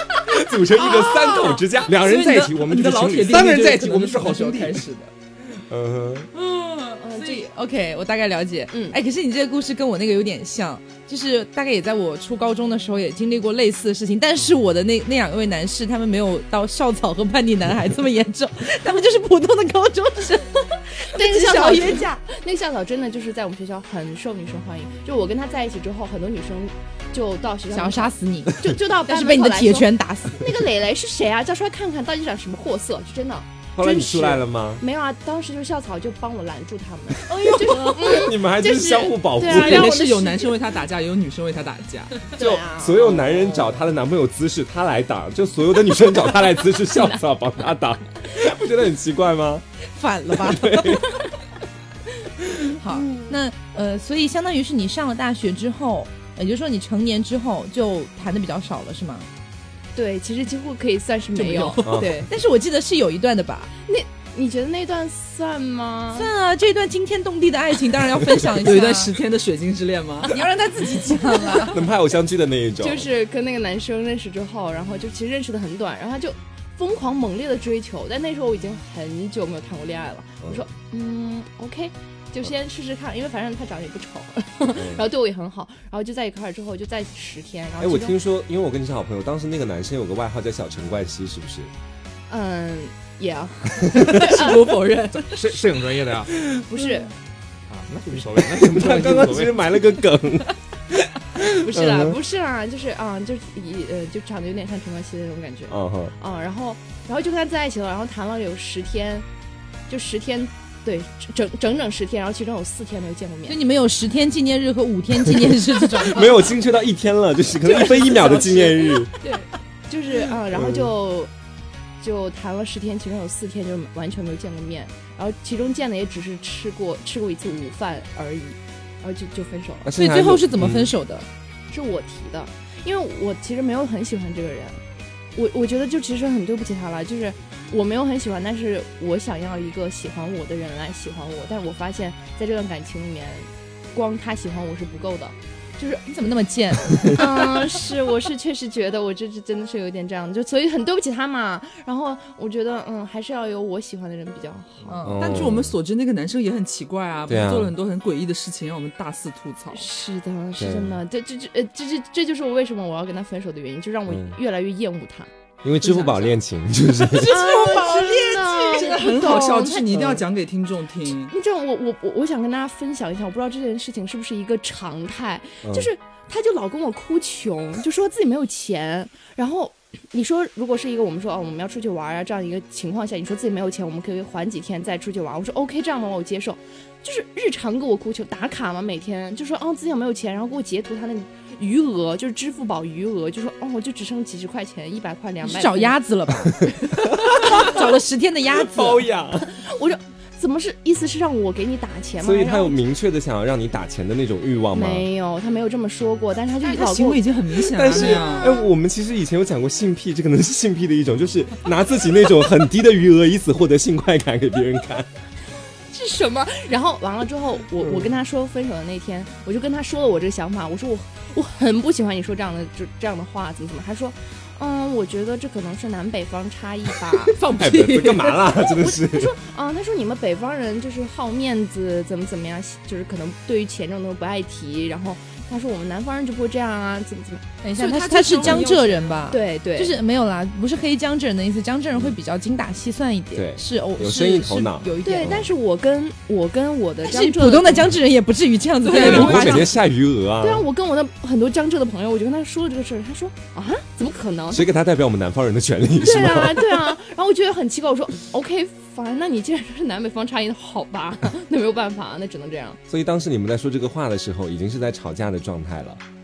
组成一个三口之家。两人在一起我们你就的是老情侣，铁弟弟三个人就在一起可能我们是从好这时兄候弟开。始的。嗯哼，嗯，所这以个 OK，我大概了解。嗯哎，可是你这个故事跟我那个有点像，就是大概也在我初高中的时候也经历过类似的事情，但是我的那那两位男士，他们没有到校草和叛逆男孩这么严重， 他们就是普通的高中生，那个至校少草约架。那个校草真的就是在我们学校很受女生欢迎，就我跟他在一起之后，很多女生就到学校想要杀死你，就 就到但班是门被你的口来铁说拳打死。那个磊磊是谁啊？叫出来看看到底长什么货色，是真的。后来你出来了吗？没有啊，当时就是校草就帮我拦住他们， 哎呦，你们还真是就是相互保护对。啊磊让我磊的是有世男生为他打架，也有女生为他打架。 对啊，所有男人找她的男朋友姿势，她来挡；就所有的女生找她来姿势，校草帮她挡，不觉得很奇怪吗？反了吧？好，那呃，所以相当于是你上了大学之后，也就是说你成年之后就谈的比较少了，是吗？对，其实几乎可以算是没有。啊对，但是我记得是有一段的吧？ 你觉得那段算吗？算啊，这段惊天动地的爱情当然要分享一下。有一段十，天的水晶之恋吗？ 你要让他自己讲 啊。能拍偶像剧的那一种，就是跟那个男生认识之后，然后就其实认识的很短，然后他就疯狂猛烈的追求，但那时候我已经很久没有谈过恋爱了。我说，嗯，OK，就先试试看，因为反正他长得也不丑， 嗯然后对我也很好，然后就在一块儿之后就在一起十天，然哎，后我其中听说，因为我跟你是好朋友，当时那个男生有个外号叫小陈冠希，是不是？嗯也、yeah, 不否认，摄摄影专业的呀，不是啊，那就无所谓，那就无所他 谓刚刚其实埋了个梗，不是啦嗯不是啦，就是啊、就是一呃就长得有点像陈冠希的那种感觉。嗯哼，啊、然后然后就跟他在一起了，然后谈了有十天，就十天，对，整整整十天，然后其中有四天没有见过就面。你们有十天纪念日和五天纪念日这 种没有精确到一天了，就是可能一分一秒的纪念日，对，就是啊、然后就就谈了十天，其中有四天就完全没有见过面，然后其中见的也只是吃过吃过一次午饭而已，然后就就分手了，啊所以最后是怎么分？手的？嗯是我提的，因为我其实没有很喜欢这个人，我我觉得就其实很对不起他了，就是我没有很喜欢，但是我想要一个喜欢我的人来喜欢我，但我发现在这段感情里面，光他喜欢我是不够的， 就是你怎么那么贱？嗯，是，我是确实觉得我这是真的是有点这样，就所以很对不起他嘛。然后我觉得，嗯，还是要有我喜欢的人比较好。哦嗯，但据我们所知，那个男生也很奇怪啊，对啊做了很多很诡异的事情，让我们大肆吐槽。是的，是真的，这这这呃这这这就是我为什么我要跟他分手的原因，就让我嗯越来越厌恶他。因为支付宝恋情就是这是我保恋这个很好笑，就是你一定要讲给听众听。啊你知道我我我我想跟大家分享一下，我不知道这件事情是不是一个常态，嗯就是他就老跟我哭穷，就说自己没有钱，然后。你说，如果是一个我们说哦，我们要出去玩啊这样一个情况下，你说自己没有钱，我们可以缓几天再出去玩。我说 OK，这样的话我接受。就是日常给我哭穷打卡嘛，每天就说哦自己没有钱，然后给我截图他那个余额，就是支付宝余额，就说哦我就只剩几十块钱、一百块、两你百。是找鸭子了吧？ 找了十天的鸭子，包养，怎么是意思是让我给你打钱吗？所以还他让有我明确的想要让你打钱的那种欲望吗？没有，他没有这么说过，但是他就但是他老行公为已经很明显了但是，呀哎，。我们其实以前有讲过性癖，这可能是性癖的一种，就是拿自己那种很低的余额，以此获得性快感给别人看。是什么？然后完了之后，我我跟他说分手的那天，我就跟他说了我这个想法，我说我我很不喜欢你说这样的就这样的话，怎么怎么？他说，嗯，我觉得这可能是南北方差异 吧。放哎，本屁子！干嘛啦？真的是，啊、他说你们北方人就是好面子，怎么怎么样，就是可能对于钱这种东西不爱提。然后他说我们南方人就不会这样啊，怎么怎么？等一下，所以他他他就是是江浙人吧？。对对，就是没有啦，不是黑江浙人的意思，江浙人会比较精打细算一点，对是偶有生意头脑有一点对。但是我跟我跟我的但江是浙普通的江浙人也不至于这样子在对那你边们花哎会每钱。天晒余额啊对？啊，我跟我的很多江浙的朋友，我就跟他说了这个事儿，他说啊，怎么可能？ 谁给他代表我们南方人的权利是对吗？啊，对啊。然后我觉得很奇怪，我说 OK，烦，那你既然说是南北方差异，那好吧， 那没有办法，那只能这样。所以当时你们在说这个话的时候，已经是在吵架的状态了，